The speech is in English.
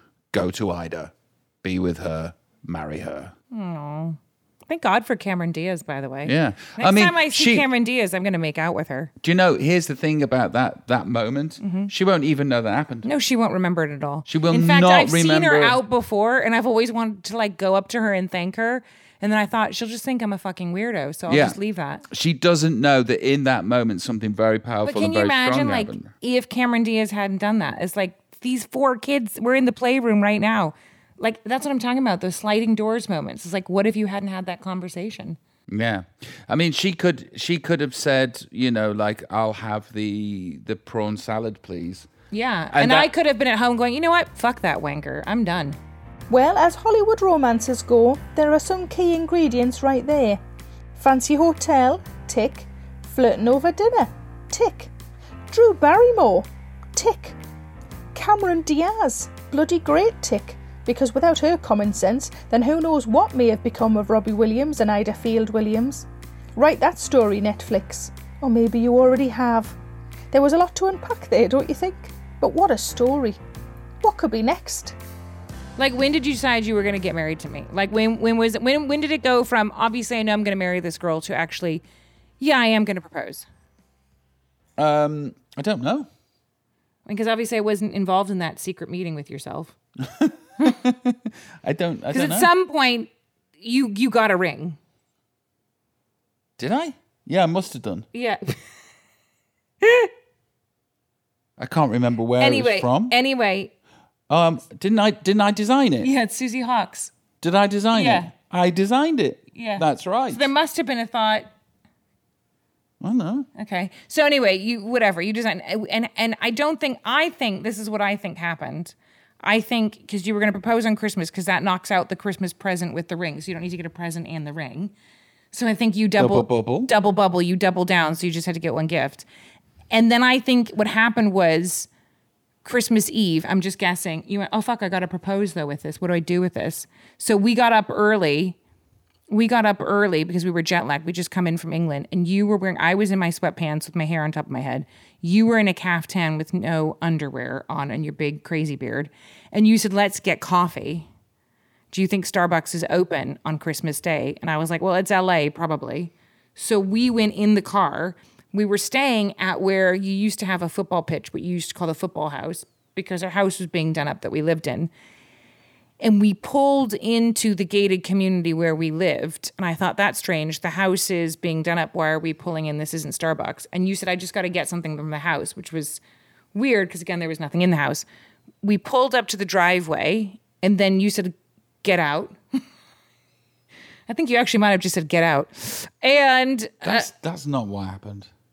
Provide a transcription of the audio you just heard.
"Go to Ida, be with her, marry her." Thank God for Cameron Diaz, by the way. Yeah. Next I mean, time I see she- Cameron Diaz, I'm going to make out with her. Do you know? Here's the thing about that that moment. Mm-hmm. She won't even know that happened. No, she won't remember it at all. She will In fact, not I've seen her remember- out before, and I've always wanted to like go up to her and thank her. And then I thought she'll just think I'm a fucking weirdo, so I'll Yeah. just leave that. she doesn't know that in that moment something very powerful But can and you very imagine, strong like, happened. if Cameron Diaz hadn't done that? It's like these four kids were in the playroom right now. Like that's what I'm talking about. Those sliding doors moments. It's like, what if you hadn't had that conversation? Yeah, I mean, she could she could have said, you know, like I'll have the the prawn salad, please. Yeah, and, And that- I could have been at home going, you know what? Fuck that wanker. I'm done. Well, as Hollywood romances go, there are some key ingredients right there. Fancy hotel, tick. Flirting over dinner, tick. Drew Barrymore, tick. Cameron Diaz, bloody great tick. Because without her common sense, then who knows what may have become of Robbie Williams and Ida Field Williams. Write that story, Netflix. Or maybe you already have. There was a lot to unpack there, don't you think? But what a story. What could be next? Like when did you decide you were going to get married to me? Like when when was when when did it go from obviously I know I'm going to marry this girl to actually yeah, I am going to propose. Um, I don't know. Because obviously I wasn't involved in that secret meeting with yourself. I don't. I don't Cuz know. at some point you you got a ring. Did I? Yeah, I must have done. Yeah. I can't remember where it anyway, was from. anyway, um, didn't I? Didn't I design it? yeah, it's Susie Hawks. Did I design Yeah. it? I designed it. Yeah. that's right. So there must have been a thought I know. Okay. So anyway, you whatever you design uh, and and I don't think I think this is what I think happened. I think because you were going to propose on Christmas because that knocks out the Christmas present with the ring, so you don't need to get a present and the ring. So I think you double Double bubble. double bubble. You double down, so you just had to get one gift. And then I think what happened was Christmas Eve. I'm just guessing. You went, oh fuck, I got to propose though with this. What do I do with this? So we got up early we got up early because we were jet lagged. We just come in from England, and you were wearing. I was in my sweatpants with my hair on top of my head. You were in a caftan with no underwear on and your big crazy beard. And you said, "Let's get coffee." Do you think Starbucks is open on Christmas Day? And I was like, "Well, it's LA, probably." So we went in the car. We were staying at where you used to have a football pitch, what you used to call the football house, because our house was being done up that we lived in and we pulled into the gated community where we lived. And I thought, that's strange. The house is being done up. Why are we pulling in? This isn't Starbucks. And you said, I just got to get something from the house, which was weird because, again, there was nothing in the house. We pulled up to the driveway, and then you said, get out. I think you actually might have just said, get out. And uh, That's that's not what happened.